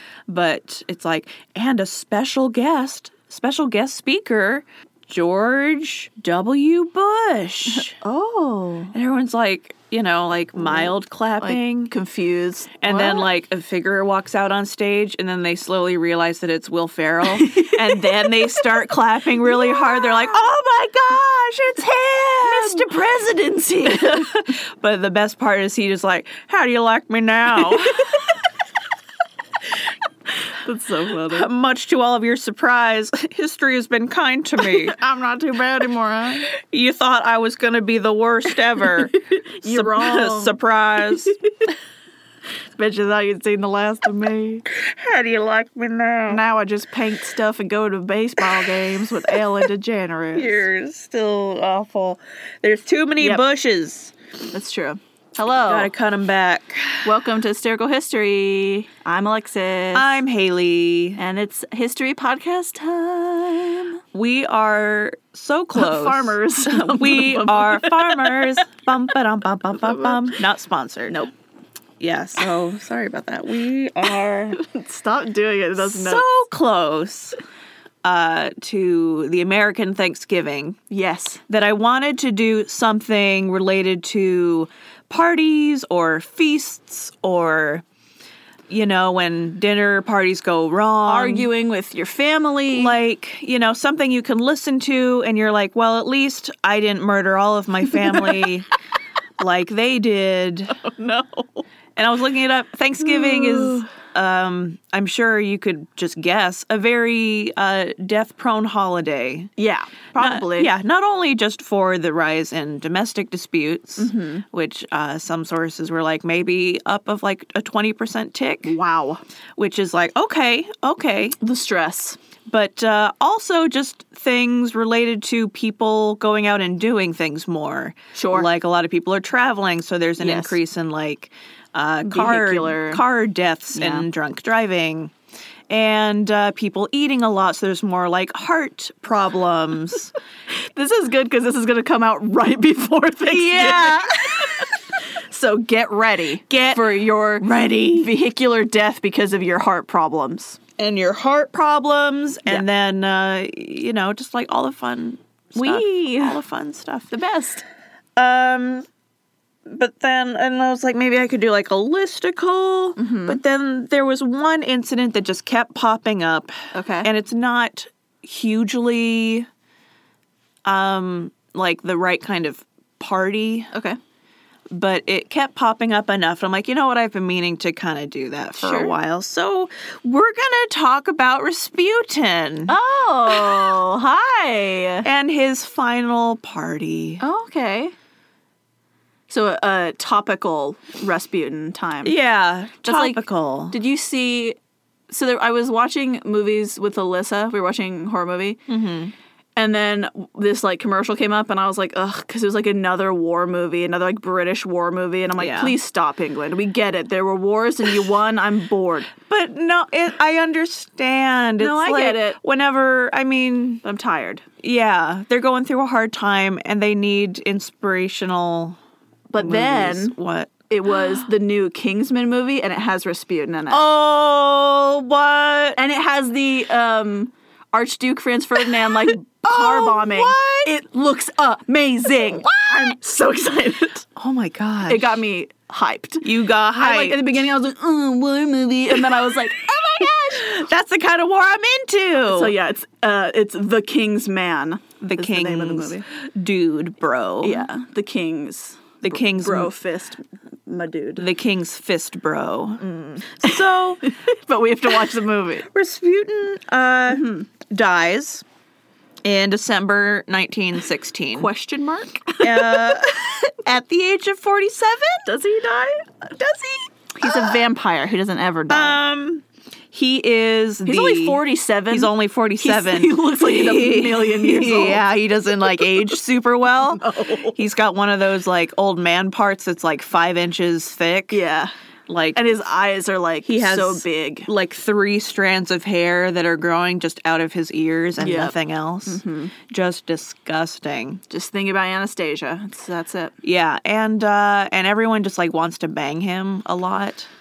but it's like and a special guest, special guest speaker, George W. Bush, Oh. and everyone's like, you know, like mild clapping. Like, confused. and then, What? like, a figure walks out on stage, and then they slowly realize that it's Will Ferrell. and then they start clapping really hard. They're like, oh my gosh, it's him! Mr. Presidency. But the best part is he just like, how do you like me now? That's so funny. Much to all of your surprise, history has been kind to me. I'm not too bad anymore. Huh? You thought I was going to be the worst ever. You're wrong. surprise. Bet you thought you'd seen the last of me. How do you like me now? Now I just paint stuff and go to baseball games with Ellen DeGeneres. You're still awful. There's too many Yep. bushes. That's true. Hello. Gotta cut them back. Welcome to Hysterical History. I'm Alexis. I'm Haley. and it's history podcast time. We are so close. Farmers. we are farmers. bum, ba-dum, bum, bum, bum, bum. Not sponsored. Nope. Yeah, so sorry about that. We are Stop doing it. That's so close uh, to the American Thanksgiving Yes. that I wanted to do something related to parties or feasts or, you know, when dinner parties go Um, wrong. Arguing with your family. Like, you know, something you can listen to and you're like, well, at least I didn't murder all of my family like they did. Oh, no. And I was looking it up. Thanksgiving is, um, I'm sure you could just guess, a very uh, death prone holiday. Yeah. Not- Probably. yeah, not only just for the rise in domestic disputes, Mm-hmm. which uh, some sources were like maybe up of like a 20% tick, Wow. which is like, okay, okay. The stress. But uh, also just things related to people going out and doing things more. Sure. Like a lot of people are traveling, so there's an Yes. increase in like uh, car, Vehicular. car deaths Yeah. and drunk driving. And uh, people eating a lot, so there's more like heart problems. This is good because this is going to come out right before Thanksgiving. So get ready. Get for your ready. vehicular death because of your heart problems. and your heart problems, and Yeah. then uh, you know, just like all the fun, stuff, Wee. all the fun stuff. The best. Um, but then, and I was like, maybe I could do like a listicle. Mm-hmm. But then there was one incident that just kept popping up. Okay. and it's not hugely, um, like the right kind of party, Okay. but it kept popping up enough. And I'm like, you know what? I've been meaning to kind of do that for Sure. a while. So we're gonna talk about Rasputin. Oh, hi. and his final party. Okay. So a topical Rasputin time. Yeah, That's like- topical. Did you see? So there, I was watching movies with Alyssa. We were watching a horror movie, mm-hmm. and then this like commercial came up, and I was like, ugh, because it was like another war movie, another like British war movie, and I'm like, Yeah. please stop, England. We get it. There were wars, and you won. I'm bored. but no, it, I understand. No, It's I get like it. Whenever, I mean, I'm tired. yeah, they're going through a hard time and they need inspirational. But movies. then what? it was the new Kingsman movie, and it has Rasputin in it, Oh, what? and it has the um Archduke Franz Ferdinand like car Oh, bombing. what? It looks amazing. I'm so excited. Oh my god! it got me hyped. You got I, like at hyped. the beginning, I was like, "Oh, war movie," and then I was like, "Oh my gosh!" That's the kind of war I'm into. So yeah, it's uh, it's the King's Man. Oh. the is the king's name of the movie. dude, bro. Yeah, the King's the king's bro fist, my dude. The king's fist, bro. Mm. So But we have to watch the movie. Rasputin uh, Mm-hmm. dies in December 1916 Question mark? uh, at the age of 47. Does he die? Does he? He's a vampire who doesn't ever die. Um, he is. he's only forty-seven. He's only 47. He's- he looks like he's a million years old. Yeah, he doesn't like age super well. He's got one of those like old man parts that's like five inches thick. yeah. Like and his eyes are like he has so big. like three strands of hair that are growing just out of his ears and Yep. nothing else. Mm-hmm. Just disgusting. Just think about Anastasia. It's, that's it. Yeah, and uh and everyone just like wants to bang him a lot.